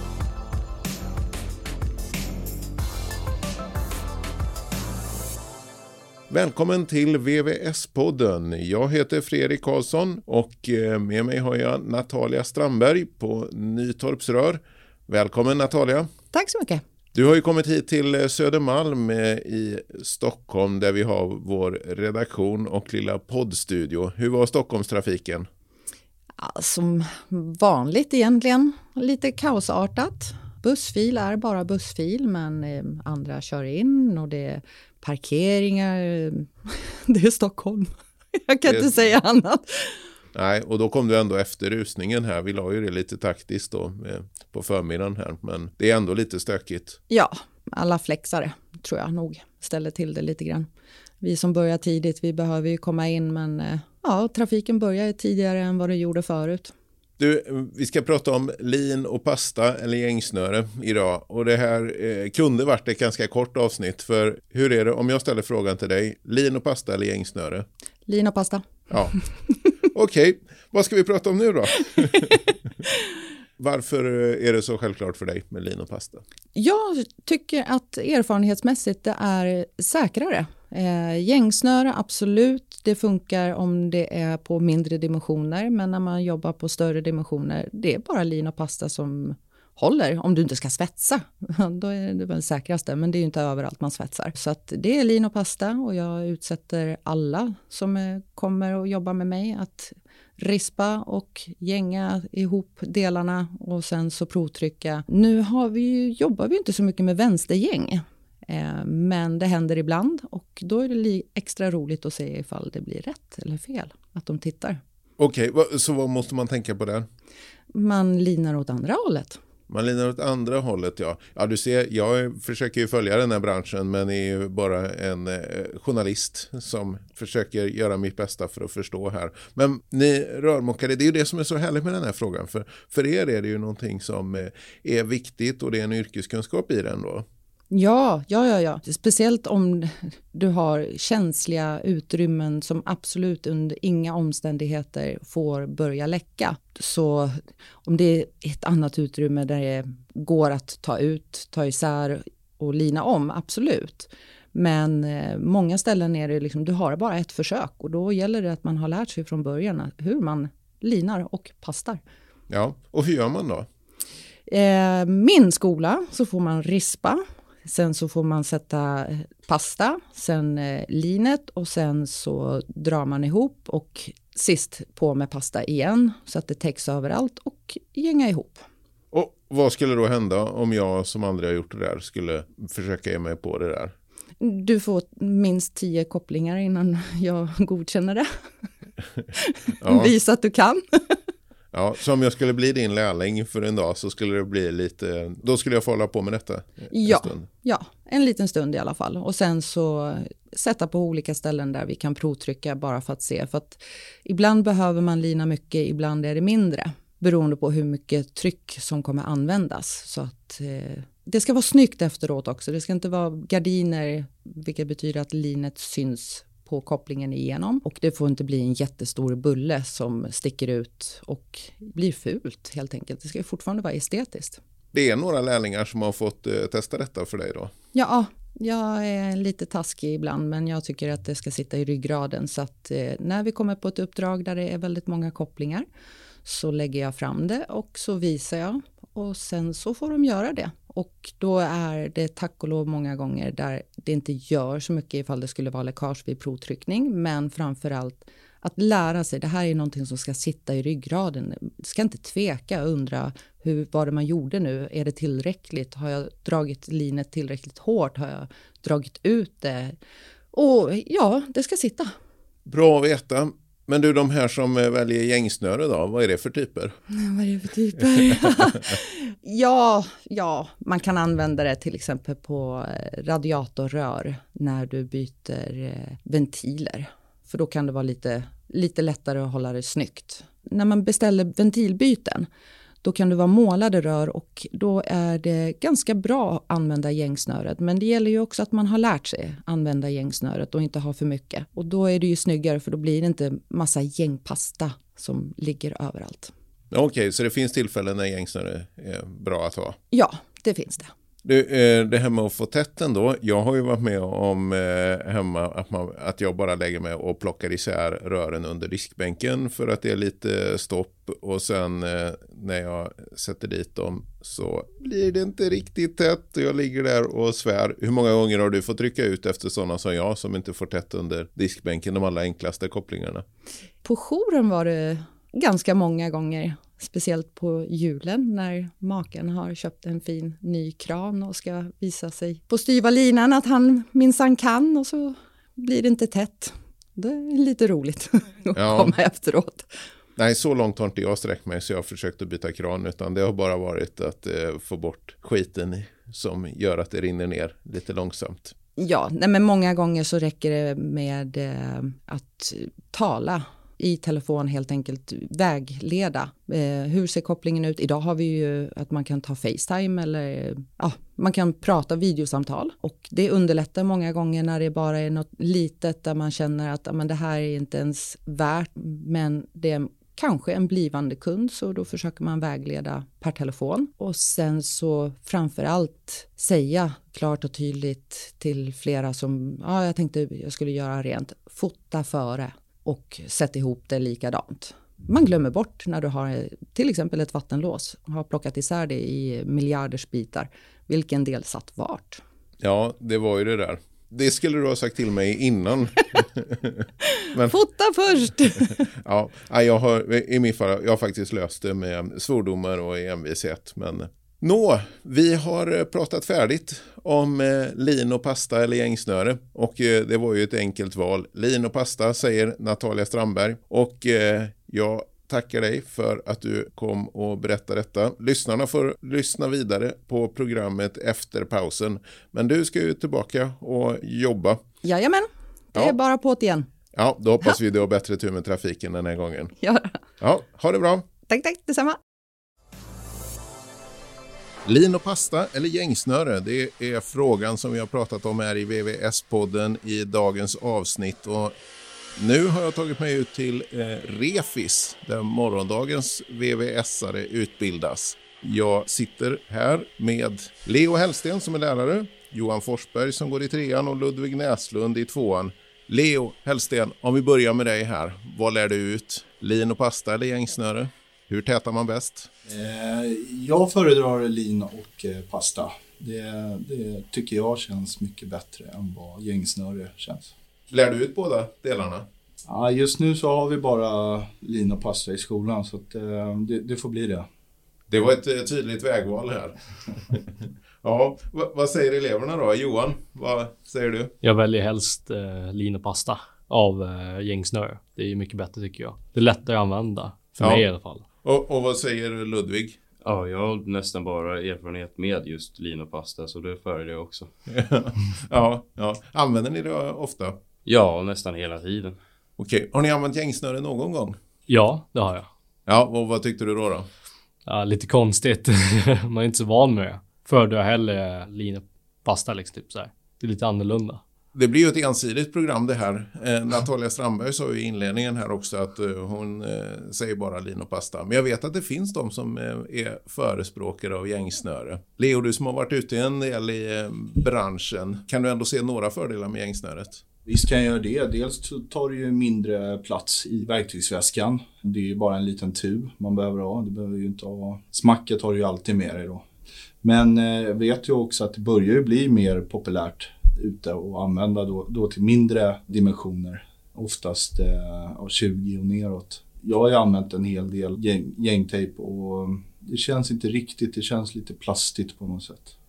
Välkommen till VVS-podden. Jag heter Fredrik Karlsson och eh, med mig har jag Natalia Strandberg på Nytorps Rör. Välkommen Natalia. Tack så mycket. Du har ju kommit hit till Södermalm eh, i Stockholm där vi har vår redaktion och lilla poddstudio. Hur var Stockholmstrafiken? Ja, som vanligt egentligen, lite kaosartat. Bussfil är bara bussfil men eh, andra kör in och det är parkeringar. Det är Stockholm. Jag kan det... inte säga annat. Nej, och då kom du ändå efter rusningen här. Vi la ju det lite taktiskt då eh, på förmiddagen här, men det är ändå lite stökigt. Ja, alla flexare tror jag nog ställer till det lite grann. Vi som börjar tidigt, vi behöver ju komma in, men eh, ja, trafiken börjar tidigare än vad det gjorde förut. Du, vi ska prata om lin och pasta eller gängsnöre idag. Och det här eh, kunde varit ett ganska kort avsnitt. För hur är det om jag ställer frågan till dig? Lin och pasta eller gängsnöre? Lin och pasta. Ja. Okej, okay. vad ska vi prata om nu då? Varför är det så självklart för dig med lin och pasta? Jag tycker att erfarenhetsmässigt det är säkrare. Eh, gängsnöre, absolut, det funkar om det är på mindre dimensioner, men när man jobbar på större dimensioner, det är bara lin och pasta som håller, om du inte ska svetsa. Då är det väl säkraste, men det är ju inte överallt man svetsar. Så att det är lin och pasta och jag utsätter alla som kommer och jobbar med mig att rispa och gänga ihop delarna och sen så provtrycka. Nu har vi ju, jobbar vi inte så mycket med vänstergäng, eh, men det händer ibland och då är det extra roligt att se ifall det blir rätt eller fel, att de tittar. Okej, okay, så vad måste man tänka på där? Man linar åt andra hållet. Man linar åt andra hållet, ja. Ja, du ser, jag försöker ju följa den här branschen men är ju bara en eh, journalist som försöker göra mitt bästa för att förstå här. Men ni rörmokare, det är ju det som är så härligt med den här frågan. För, för er är det ju någonting som eh, är viktigt och det är en yrkeskunskap i den då. Ja, ja, ja, ja. Speciellt om du har känsliga utrymmen som absolut under inga omständigheter får börja läcka. Så om det är ett annat utrymme där det går att ta ut, ta isär och lina om, absolut. Men eh, många ställen är det liksom, du har bara ett försök och då gäller det att man har lärt sig från början hur man linar och pastar. Ja, och hur gör man då? Eh, min skola så får man rispa Sen så får man sätta eh, pasta, sen eh, linet och sen så drar man ihop och sist på med pasta igen så att det täcks överallt och gänga ihop. Och vad skulle då hända om jag som aldrig har gjort det där skulle försöka ge mig på det där? Du får minst tio kopplingar innan jag godkänner det. ja. Visa att du kan. Ja, så om jag skulle bli din lärling för en dag så skulle det bli lite, då skulle jag få hålla på med detta en ja, stund. Ja, en liten stund i alla fall. Och sen så sätta på olika ställen där vi kan provtrycka bara för att se. För att ibland behöver man lina mycket, ibland är det mindre. Beroende på hur mycket tryck som kommer användas. Så att eh, det ska vara snyggt efteråt också. Det ska inte vara gardiner, vilket betyder att linet syns på kopplingen igenom och det får inte bli en jättestor bulle som sticker ut och blir fult helt enkelt. Det ska fortfarande vara estetiskt. Det är några lärlingar som har fått eh, testa detta för dig då? Ja, jag är lite taskig ibland men jag tycker att det ska sitta i ryggraden så att eh, när vi kommer på ett uppdrag där det är väldigt många kopplingar så lägger jag fram det och så visar jag och sen så får de göra det. Och då är det tack och lov många gånger där det inte gör så mycket ifall det skulle vara läckage vid provtryckning, men framför allt att lära sig. Det här är någonting som ska sitta i ryggraden. Ska inte tveka och undra hur var det man gjorde nu? Är det tillräckligt? Har jag dragit linet tillräckligt hårt? Har jag dragit ut det? Och ja, det ska sitta. Bra att veta. Men du, de här som eh, väljer gängsnöre då, vad är det för typer? vad är det för typer? ja, ja, man kan använda det till exempel på eh, radiatorrör när du byter eh, ventiler. För då kan det vara lite, lite lättare att hålla det snyggt. När man beställer ventilbyten, då kan det vara målade rör och då är det ganska bra att använda gängsnöret. Men det gäller ju också att man har lärt sig använda gängsnöret och inte ha för mycket. Och då är det ju snyggare för då blir det inte massa gängpasta som ligger överallt. Okej, okay, så det finns tillfällen när gängsnöre är bra att ha? Ja, det finns det. Du, eh, det här med att få tätt ändå. Jag har ju varit med om eh, hemma att, man, att jag bara lägger mig och plockar isär rören under diskbänken för att det är lite stopp. Och sen eh, när jag sätter dit dem så blir det inte riktigt tätt. Och jag ligger där och svär. Hur många gånger har du fått trycka ut efter sådana som jag som inte får tätt under diskbänken, de allra enklaste kopplingarna? På jouren var det ganska många gånger. Speciellt på julen när maken har köpt en fin ny kran och ska visa sig på styva linan att han minsann kan och så blir det inte tätt. Det är lite roligt att ja. komma efteråt. Nej, så långt har inte jag sträckt mig så jag har försökt att byta kran utan det har bara varit att eh, få bort skiten som gör att det rinner ner lite långsamt. Ja, nej, men många gånger så räcker det med eh, att tala i telefon helt enkelt vägleda. Eh, hur ser kopplingen ut? Idag har vi ju att man kan ta Facetime eller ja, man kan prata videosamtal och det underlättar många gånger när det bara är något litet där man känner att men det här är inte ens värt men det är kanske en blivande kund så då försöker man vägleda per telefon och sen så framför allt säga klart och tydligt till flera som ja, jag tänkte jag skulle göra rent. Fota före och sätt ihop det likadant. Man glömmer bort när du har till exempel ett vattenlås och har plockat isär det i miljarders bitar. Vilken del satt vart? Ja, det var ju det där. Det skulle du ha sagt till mig innan. Men, Fota först! ja, jag har, i min fall, jag har faktiskt löst det med svordomar och envishet. Men Nå, vi har eh, pratat färdigt om eh, lin och pasta eller gängsnöre och eh, det var ju ett enkelt val. Lin och pasta säger Natalia Strandberg och jag tackar dig för att du kom och berättade detta. Lyssnarna får lyssna vidare på programmet efter pausen. Men du ska ju tillbaka och jobba. Jajamän, det ja. är bara på igen. Ja, då hoppas vi du har bättre tur med trafiken den här gången. Ja. Ja, ha det bra. Tack, tack, detsamma. Lin och pasta eller gängsnöre? Det är frågan som vi har pratat om här i VVS-podden i dagens avsnitt. Och nu har jag tagit mig ut till eh, Refis där morgondagens VVS-are utbildas. Jag sitter här med Leo Hellsten som är lärare, Johan Forsberg som går i trean och Ludvig Näslund i tvåan. Leo Hellsten, om vi börjar med dig här. Vad lär du ut? Lin och pasta eller gängsnöre? Hur tätar man bäst? Eh, jag föredrar lin och eh, pasta. Det, det, tycker jag känns mycket bättre än vad gängsnöre känns. Lär du ut båda delarna? Ja, just nu så har vi bara lin och pasta i skolan så att, eh, det, det, får bli det. Det var ett tydligt vägval här. ja, vad säger eleverna då? Johan, vad säger du? Jag väljer helst eh, lin och pasta av eh, gängsnöre. Det är mycket bättre tycker jag. Det är lättare att använda, för ja. mig i alla fall. Och, och vad säger Ludvig? Ja, jag har nästan bara erfarenhet med just lin och pasta så det föredrar jag också. ja, ja. Använder ni det ofta? Ja, nästan hela tiden. Okej, har ni använt gängsnöre någon gång? Ja, det har jag. Ja, och vad tyckte du då? då? Ja, lite konstigt. Man är inte så van med det. Föredrar hellre lin och pasta liksom, typ så här. Det är lite annorlunda. Det blir ju ett ensidigt program det här. Eh, Natalia Strandberg sa ju i inledningen här också att eh, hon eh, säger bara lin och pasta. Men jag vet att det finns de som eh, är förespråkare av gängsnöre. Leo, du som har varit ute en del i eh, branschen, kan du ändå se några fördelar med gängsnöret? Visst kan jag göra det. Dels tar det ju mindre plats i verktygsväskan. Det är ju bara en liten tub man behöver ha. Det behöver ju inte ha... Smacket har du ju alltid med dig då. Men jag eh, vet ju också att det börjar ju bli mer populärt ute och använda då, då till mindre dimensioner. Oftast eh, av 20 och neråt. Jag har ju använt en hel del gäng, gängtejp och det känns inte riktigt, det känns lite plastigt på något sätt.